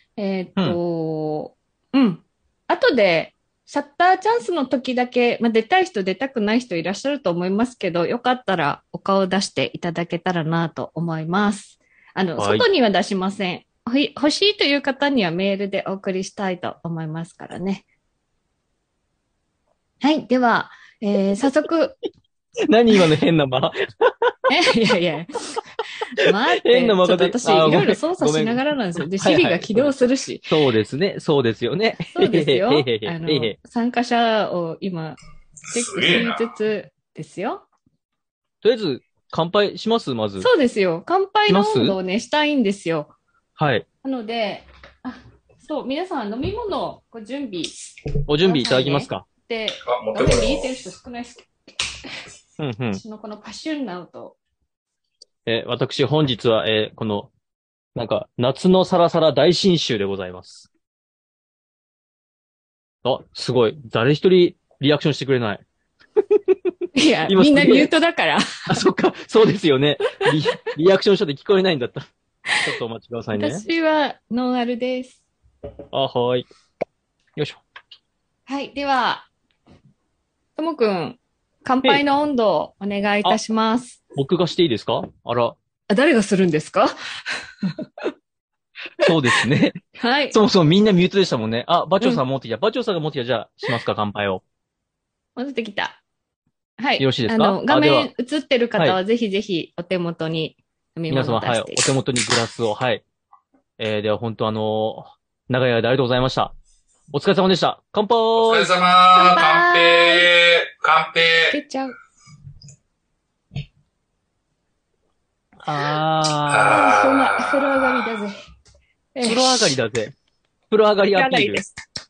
えーっと、うん。後で、シャッターチャンスの時だけ、まあ、出たい人出たくない人いらっしゃると思いますけど、よかったらお顔出していただけたらなと思います。あの、はい外には出しません。ほい欲しいという方にはメールでお送りしたいと思いますからね。はい。では、 えー、早速、何今の変な間。え、いやいや。待って、変ちなょっと間が出私、いあーごめんろいろ操作しながらなんですよ。で、シリが起動するし。そうですね。そうですよね。そうですよ。 へへへへあのへへ、参加者を今、チェッすクげえしな。つつですよ。とりあえず、乾杯しますまず。そうですよ。乾杯のします温度をね、したいんですよ。はい。なので、あ、そう、皆さん飲み物をご準備しお準備いただきますか。て、あ、持っ画てこ面見いえてる人少ないですけど、うんうん。私のこのパシュンな 音。えー私、本日は、えーこの、なんか、夏のサラサラ大新集でございます。あ、すごい。誰一人リアクションしてくれない。いや、今みんなすげえミュートだから。あ、そっか。そうですよね。リリアクションして聞こえないんだった。ちょっとお待ちください ね。私はノンアルです。あ、はーい。よいしょ。はい、では、ともくん、乾杯の温度をお願いいたします。僕がしていいですかあら、あ誰がするんですかそうですね。 はい。そもそもみんなミュートでしたもんね。あ、バチョさん持ってきた。バチョさんが持ってきた。じゃあ、しますか、乾杯を。戻ってきた。はい。よろしいですかあの、画あで面映ってる方はぜひぜひお手元に飲み皆物様、を出はい。しおて。手元にグラスを、はい。えー、では、本当あのー長い間ありがとうございました。お疲れ様でした。乾杯お疲れ様乾杯乾杯乾杯出ちゃう。ああー、うまあーい。風呂上がりだぜ。えー、風呂上がりだぜ。風呂上がりアピール。です。